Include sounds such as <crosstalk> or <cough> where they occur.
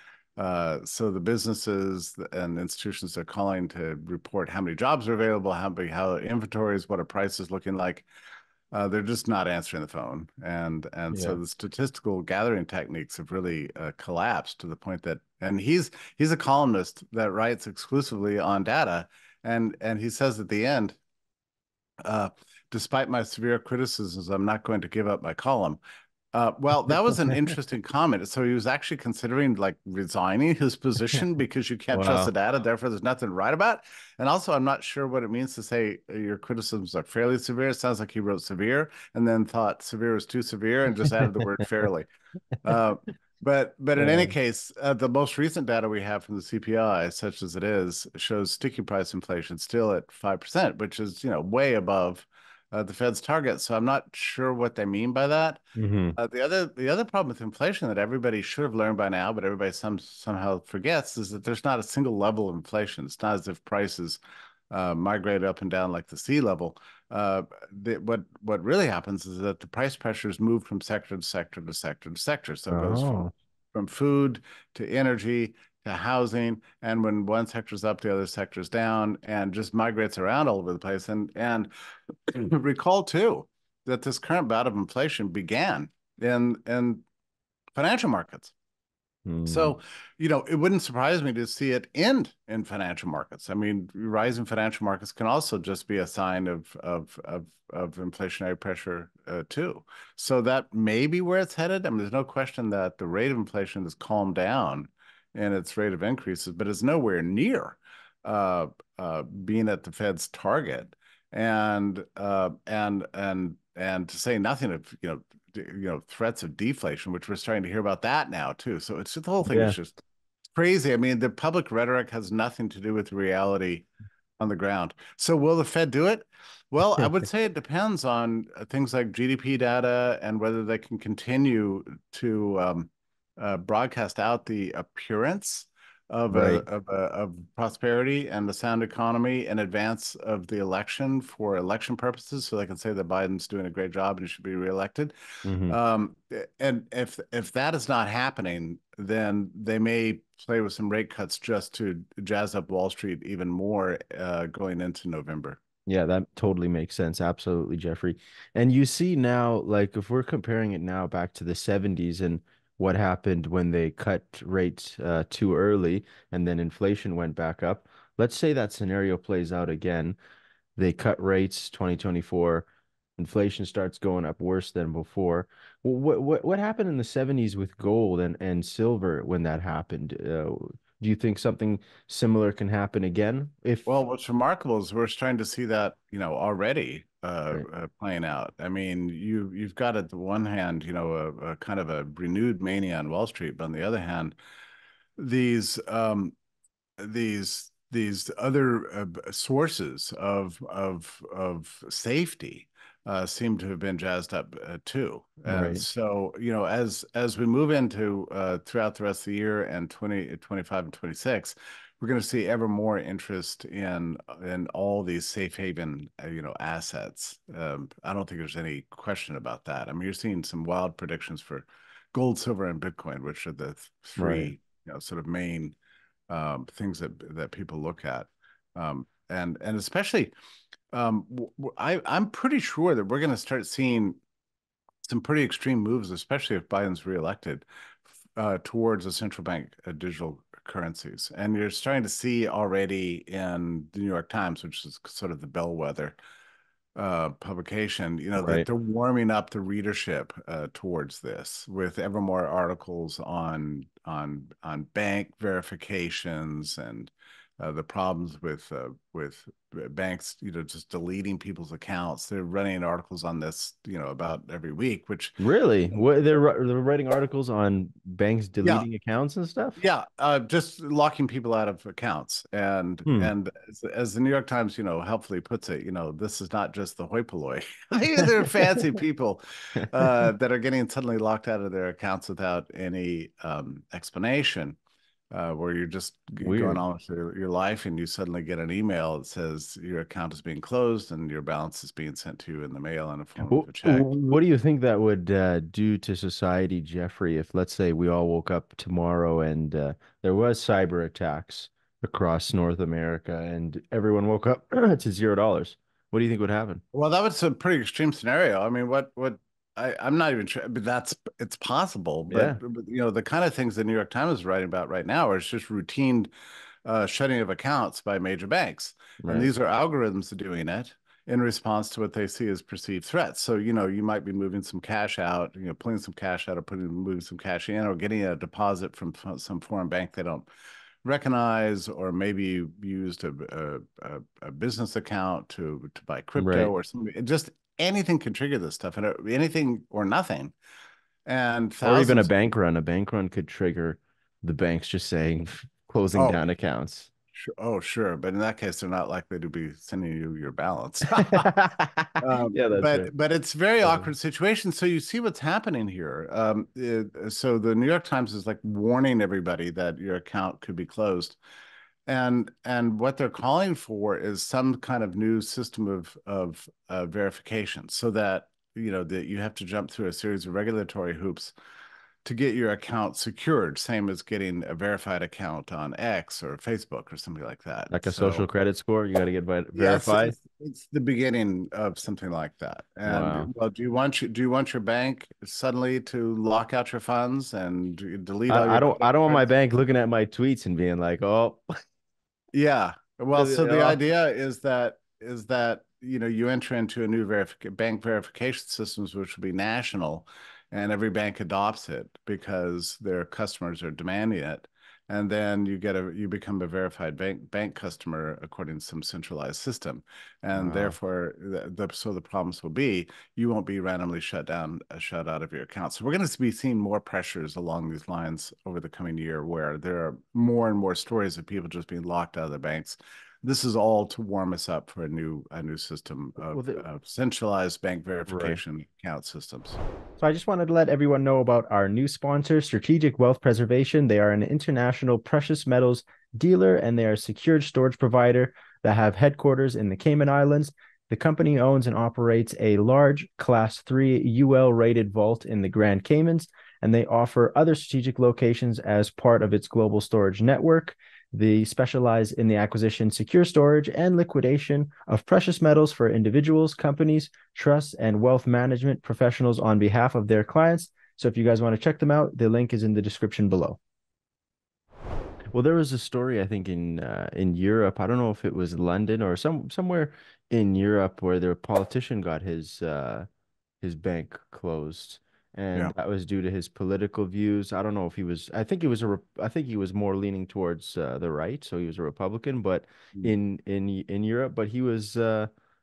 Uh, so the businesses and institutions are calling to report how many jobs are available, how big, how inventories, what are prices looking like uh, they're just not answering the phone, and and yeah. so the statistical gathering techniques have really uh, collapsed to the point that, and he's he's a columnist that writes exclusively on data, and and he says at the end, uh, despite my severe criticisms, I'm not going to give up my column. Uh, well, that was an <laughs> interesting comment. So he was actually considering like resigning his position <laughs> because you can't wow. trust the data. Therefore, there's nothing right about. And also, I'm not sure what it means to say uh, your criticisms are fairly severe. It sounds like he wrote severe and then thought severe was too severe and just added the word fairly. Uh, but but in yeah. any case, uh, the most recent data we have from the CPI, such as it is, shows sticky price inflation still at five percent, which is you know way above uh, the Fed's target. So I'm not sure what they mean by that. Mm-hmm. Uh, the other the other problem with inflation that everybody should have learned by now, but everybody some somehow forgets, is that there's not a single level of inflation. It's not as if prices uh, migrate up and down like the sea level. Uh, the, what what really happens is that the price pressures move from sector to sector to sector to sector. So it goes from, oh. from food to energy to housing and when one sector's up the other sector's down and just migrates around all over the place and and <clears throat> recall too that this current bout of inflation began in in financial markets So, you know, it wouldn't surprise me to see it end in financial markets. I mean, rising financial markets can also just be a sign of of of, of inflationary pressure uh, too. So that may be where it's headed. I mean, there's no question that the rate of inflation has calmed down in its rate of increases, but it's nowhere near uh, uh, being at the Fed's target. And uh, and and and to say nothing of you know you know threats of deflation, which we're starting to hear about that now too. So it's just the whole thing yeah. is just crazy. I mean, the public rhetoric has nothing to do with reality on the ground. So will the Fed do it? Well, I would <laughs> say it depends on uh, things like GDP data and whether they can continue to um, uh, broadcast out the appearance of right. a, of a, of prosperity and the sound economy in advance of the election for election purposes, so they can say that Biden's doing a great job and he should be reelected. Mm-hmm. Um, and if if that is not happening, then they may play with some rate cuts just to jazz up Wall Street even more uh, going into November. Yeah, that totally makes sense. Absolutely, Jeffrey. And you see now, like if we're comparing it now back to the 70s and what happened when they cut rates uh, too early and then inflation went back up. Let's say that scenario plays out again. They cut rates 2024, inflation starts going up worse than before. What what what happened in the 70s with gold and and silver when that happened? Uh, do you think something similar can happen again? If well, what's remarkable is we're starting to see that you know already uh, right. uh, playing out. I mean, you you've got at the one hand, you know, a, a, kind of a renewed mania on Wall Street, but on the other hand, these um, these these other uh, sources of of of safety uh, seem to have been jazzed up uh, too. And right. so, you know, as as we move into uh, throughout the rest of the year and 20, 25 and 26, we're going to see ever more interest in in all these safe haven, uh, you know, assets. Um, I don't think there's any question about that. I mean, you're seeing some wild predictions for gold, silver, and Bitcoin, which are the three, right. you know, sort of main um, things that that people look at. Um, and and especially um, I I'm pretty sure that we're going to start seeing some pretty extreme moves, especially if Biden's reelected, uh, towards a central bank uh, digital currencies. And you're starting to see already in the New York Times, which is sort of the bellwether uh, publication, you know, right. that they're warming up the readership uh, towards this with ever more articles on on on bank verifications and uh, the problems with uh, with banks, you know, just deleting people's accounts. They're running articles on this, you know, about every week. Which really, what they're they're writing articles on banks deleting yeah. accounts and stuff. Yeah, uh, just locking people out of accounts. And hmm. and as, as, the New York Times, you know, helpfully puts it, you know, this is not just the hoi polloi. <laughs> They're fancy people uh, <laughs> that are getting suddenly locked out of their accounts without any um, explanation uh, where you're just Weird. going on with your, your, life and you suddenly get an email that says your account is being closed and your balance is being sent to you in the mail in a form of a check. What do you think that would uh, do to society, Jeffrey, if let's say we all woke up tomorrow and uh, there was cyber attacks across North America and everyone woke up <clears throat> to zero dollars? What do you think would happen? Well, that was a pretty extreme scenario. I mean, what what I, am not even sure, but that's it's possible. But, yeah. but, you know, the kind of things the New York Times is writing about right now are just routine uh, shutting of accounts by major banks, right. and these are algorithms doing it in response to what they see as perceived threats. So you know, you might be moving some cash out, you know, pulling some cash out, or putting moving some cash in, or getting a deposit from some foreign bank they don't recognize, or maybe you used a, a, a business account to to buy crypto right. or something. Just anything can trigger this stuff, and anything or nothing. And or even a bank run. A bank run could trigger the banks just saying <laughs> closing oh, down accounts. Oh, sure. But in that case, they're not likely to be sending you your balance. <laughs> <laughs> um, yeah, but right. but it's very yeah. awkward situation. So you see what's happening here. Um, it, so the New York Times is like warning everybody that your account could be closed and and what they're calling for is some kind of new system of of uh, verification so that you know that you have to jump through a series of regulatory hoops to get your account secured, same as getting a verified account on X or Facebook or something like that. Like a so, social credit score, you got to get verified. Yes, it's, it's, the beginning of something like that. And wow. well, do you want you do you want your bank suddenly to lock out your funds and delete? I, I don't. I don't want my bank looking at my tweets and being like, "Oh." <laughs> Yeah. Well, so the idea is that is that you know you enter into a new verific- bank verification systems, which will be national and every bank adopts it because their customers are demanding it and then you get a you become a verified bank bank customer according to some centralized system. And wow. therefore the, the, so the problems will be you won't be randomly shut down uh, shut out of your account. So we're going to be seeing more pressures along these lines over the coming year where there are more and more stories of people just being locked out of their banks this is all to warm us up for a new a new system of, well, the, of centralized bank verification right. account systems. So I just wanted to let everyone know about our new sponsor, Strategic Wealth Preservation. They are an international precious metals dealer and they are a secured storage provider that have headquarters in the Cayman Islands. The company owns and operates a large Class 3 UL rated vault in the Grand Caymans, and they offer other strategic locations as part of its global storage network. They specialize in the acquisition, secure storage, and liquidation of precious metals for individuals, companies, trusts, and wealth management professionals on behalf of their clients. So if you guys want to check them out, the link is in the description below. Well, there was a story I think in uh, in Europe. I don't know if it was London or some somewhere in Europe where the politician got his uh, his bank closed and yeah. that was due to his political views. I don't know if he was. I think he was a. I think he was more leaning towards uh, the right, so he was a Republican. But mm. in in in Europe, but he was. Uh,